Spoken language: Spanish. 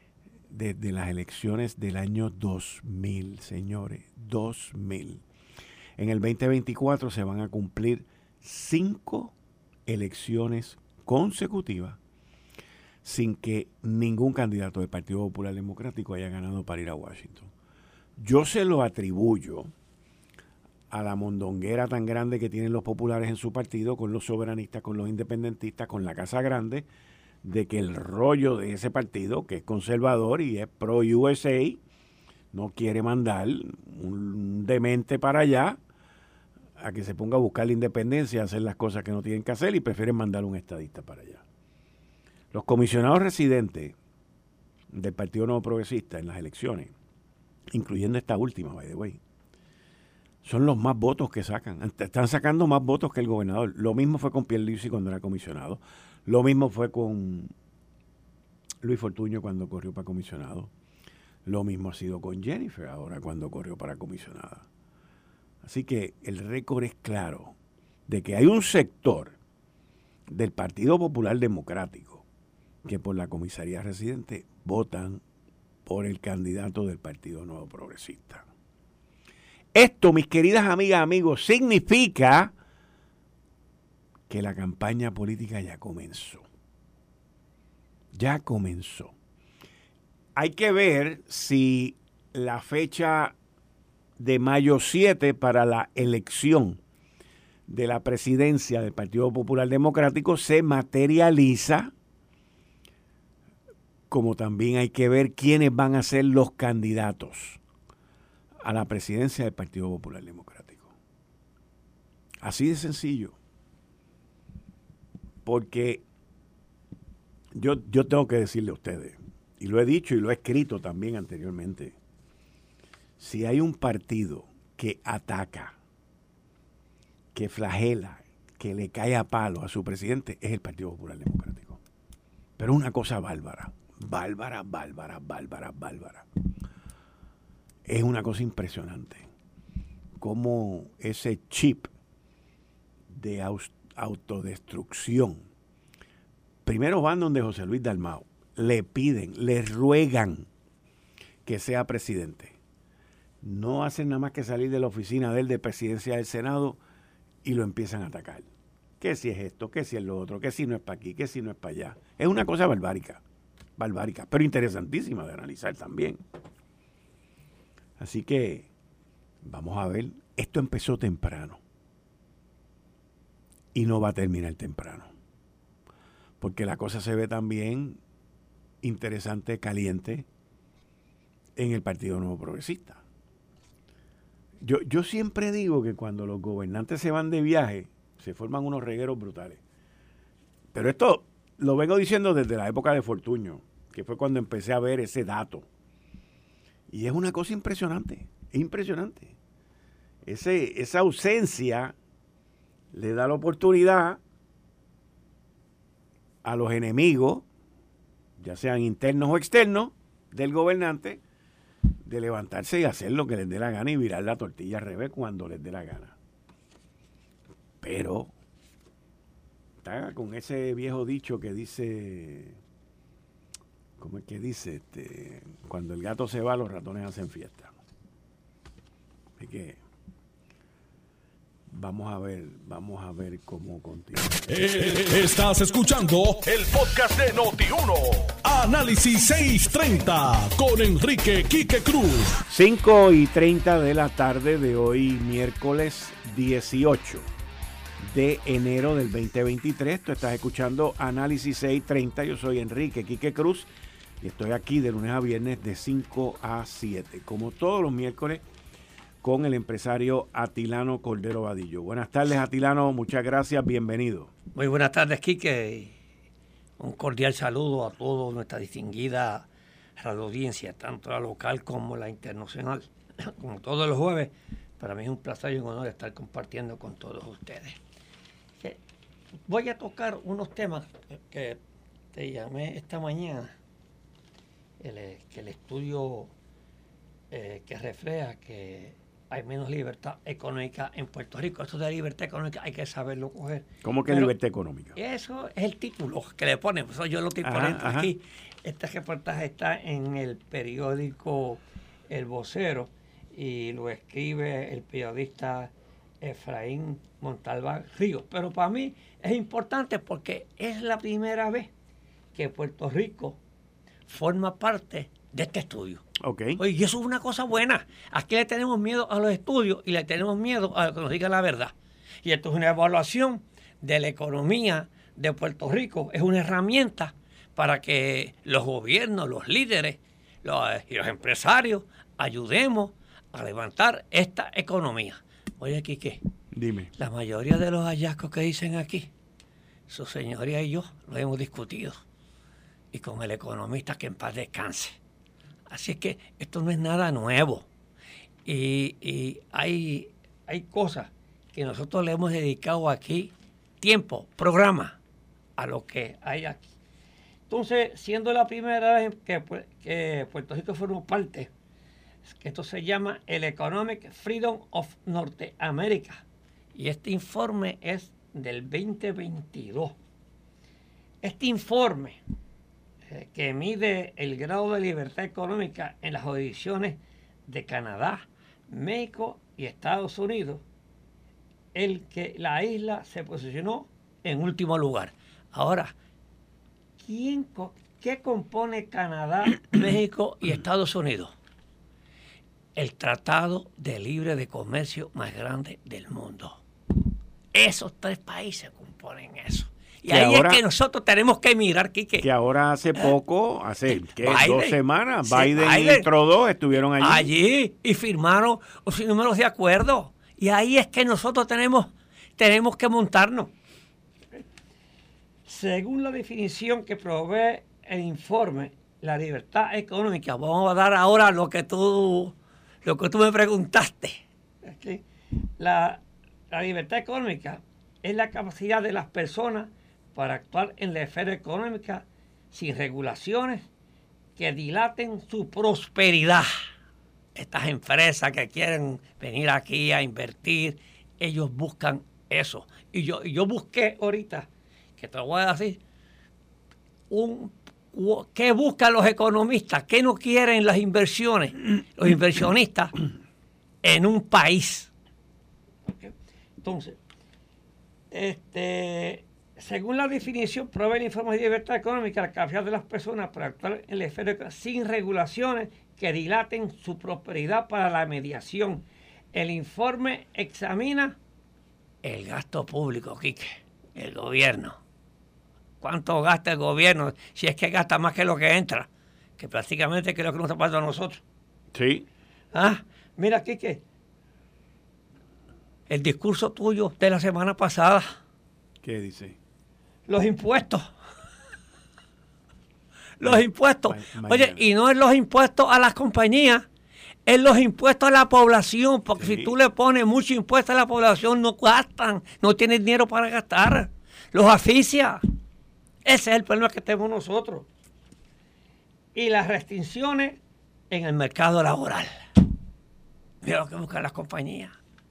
desde las elecciones del año 2000, señores, 2000. En el 2024 se van a cumplir cinco elecciones consecutivas sin que ningún candidato del Partido Popular Democrático haya ganado para ir a Washington. Yo se lo atribuyo a la mondonguera tan grande que tienen los populares en su partido, con los soberanistas, con los independentistas, con la Casa Grande, de que el rollo de ese partido, que es conservador y es pro-USA, no quiere mandar un demente para allá a que se ponga a buscar la independencia, a hacer las cosas que no tienen que hacer y prefieren mandar un estadista para allá. Los comisionados residentes del Partido Nuevo Progresista en las elecciones, incluyendo esta última, by the way, son los más votos que sacan. Están sacando más votos que el gobernador. Lo mismo fue con Pierluisi cuando era comisionado. Lo mismo fue con Luis Fortuño cuando corrió para comisionado. Lo mismo ha sido con Jennifer ahora cuando corrió para comisionada. Así que el récord es claro de que hay un sector del Partido Popular Democrático que por la comisaría residente votan por el candidato del Partido Nuevo Progresista. Esto, mis queridas amigas, amigos, significa que la campaña política ya comenzó. Ya comenzó. Hay que ver si la fecha de mayo 7 para la elección de la presidencia del Partido Popular Democrático se materializa, como también hay que ver quiénes van a ser los candidatos a la presidencia del Partido Popular Democrático. Así de sencillo. Porque yo, yo tengo que decirle a ustedes, y lo he dicho y lo he escrito también anteriormente, si hay un partido que ataca, que flagela, que le cae a palo a su presidente, es el Partido Popular Democrático. Pero una cosa bárbara, bárbara, bárbara, bárbara, bárbara es una cosa impresionante. Cómo ese chip de autodestrucción. Primero van donde José Luis Dalmao, le piden, le ruegan que sea presidente. No hacen nada más que salir de la oficina de él de presidencia del Senado y lo empiezan a atacar. ¿Qué si es esto? ¿Qué si es lo otro? ¿Qué si no es para aquí? ¿Qué si no es para allá? Es una cosa barbárica, barbárica, pero interesantísima de analizar también. Así que vamos a ver, esto empezó temprano y no va a terminar temprano. Porque la cosa se ve también interesante, caliente en el Partido Nuevo Progresista. Yo, yo siempre digo que cuando los gobernantes se van de viaje, se forman unos regueros brutales. Pero esto lo vengo diciendo desde la época de Fortuño, que fue cuando empecé a ver ese dato. Y es una cosa impresionante, impresionante. Ese, esa ausencia le da la oportunidad a los enemigos, ya sean internos o externos, del gobernante, de levantarse y hacer lo que les dé la gana y virar la tortilla al revés cuando les dé la gana. Pero está con ese viejo dicho que dice, ¿cómo es que dice? Este, cuando el gato se va, los ratones hacen fiesta. Así que Vamos a ver, vamos a ver cómo continúa. Eh, estás escuchando el podcast de Noti1. Análisis 630 con Enrique Quique Cruz. 5 y 30 de la tarde de hoy, miércoles 18 de enero del 2023. Tú estás escuchando Análisis 630. Yo soy Enrique Quique Cruz y estoy aquí de lunes a viernes de 5 a 7. Como todos los miércoles con el empresario Atilano Cordero Vadillo. Buenas tardes, Atilano, muchas gracias, bienvenido. Muy buenas tardes, Quique. Un cordial saludo a toda nuestra distinguida audiencia, tanto la local como la internacional. Como todos los jueves, para mí es un placer y un honor estar compartiendo con todos ustedes. Voy a tocar unos temas que te llamé esta mañana, que el estudio eh, que refleja que hay menos libertad económica en Puerto Rico. Eso de libertad económica hay que saberlo coger. ¿Cómo que libertad económica? Eso es el título que le ponen. Eso yo lo estoy poniendo aquí. Este reportaje está en el periódico El Vocero y lo escribe el periodista Efraín Montalbán Ríos. Pero para mí es importante porque es la primera vez que Puerto Rico forma parte de este estudio. Okay. Oye, y eso es una cosa buena. Aquí le tenemos miedo a los estudios y le tenemos miedo a que nos digan la verdad. Y esto es una evaluación de la economía de Puerto Rico. Es una herramienta para que los gobiernos, los líderes los, y los empresarios ayudemos a levantar esta economía. Oye, Quique. Dime. La mayoría de los hallazgos que dicen aquí, su señoría y yo lo hemos discutido. Y con el economista que en paz descanse Así es que esto no es nada nuevo. Y, hay, hay cosas que nosotros le hemos dedicado aquí tiempo, programa, a lo que hay aquí. Entonces, siendo la primera vez que, Puerto Rico formó parte, esto se llama el Economic Freedom of Norteamérica. Y este informe es del 2022. Este informe que mide el grado de libertad económica en las jurisdicciones de Canadá, México y Estados Unidos, el que la isla se posicionó en último lugar. Ahora, ¿quién, ¿qué compone Canadá, México y Estados Unidos? El Tratado de Libre de Comercio más grande del mundo. Esos tres países componen eso. Y ahí es que nosotros tenemos que mirar, Quique. Que ahora hace poco, hace dos semanas, Biden, y Trudeau estuvieron allí. Allí y firmaron los números de acuerdo. Y ahí es que nosotros tenemos, tenemos que montarnos. Según la definición que provee el informe, la libertad económica, vamos a dar ahora lo que tú, lo que tú me preguntaste. La, la libertad económica es la capacidad de las personas para actuar en la esfera económica sin regulaciones que dilaten su prosperidad. Estas empresas que quieren venir aquí a invertir, ellos buscan eso. Y yo, yo busqué ahorita, que te lo voy a decir, un, ¿qué buscan los economistas? ¿Qué no quieren las inversiones? Los inversionistas en un país. Entonces, este, según la definición, provee el informe de libertad económica la capacidad de las personas para actuar en la esfera sin regulaciones que dilaten su prosperidad para la mediación. El informe examina el gasto público, Quique, el gobierno. ¿Cuánto gasta el gobierno? Si es que gasta más que lo que entra, que prácticamente creo que nos está pasando a nosotros. Sí. Ah, mira, Quique, el discurso tuyo de la semana pasada. ¿Qué dice? Los impuestos. los impuestos. Oye, y no es los impuestos a las compañías, es los impuestos a la población, porque si tú le pones mucho impuesto a la población, no gastan, no tienen dinero para gastar, los asfixia. Ese es el problema que tenemos nosotros. Y las restricciones en el mercado laboral. Mira lo que buscan las compañías.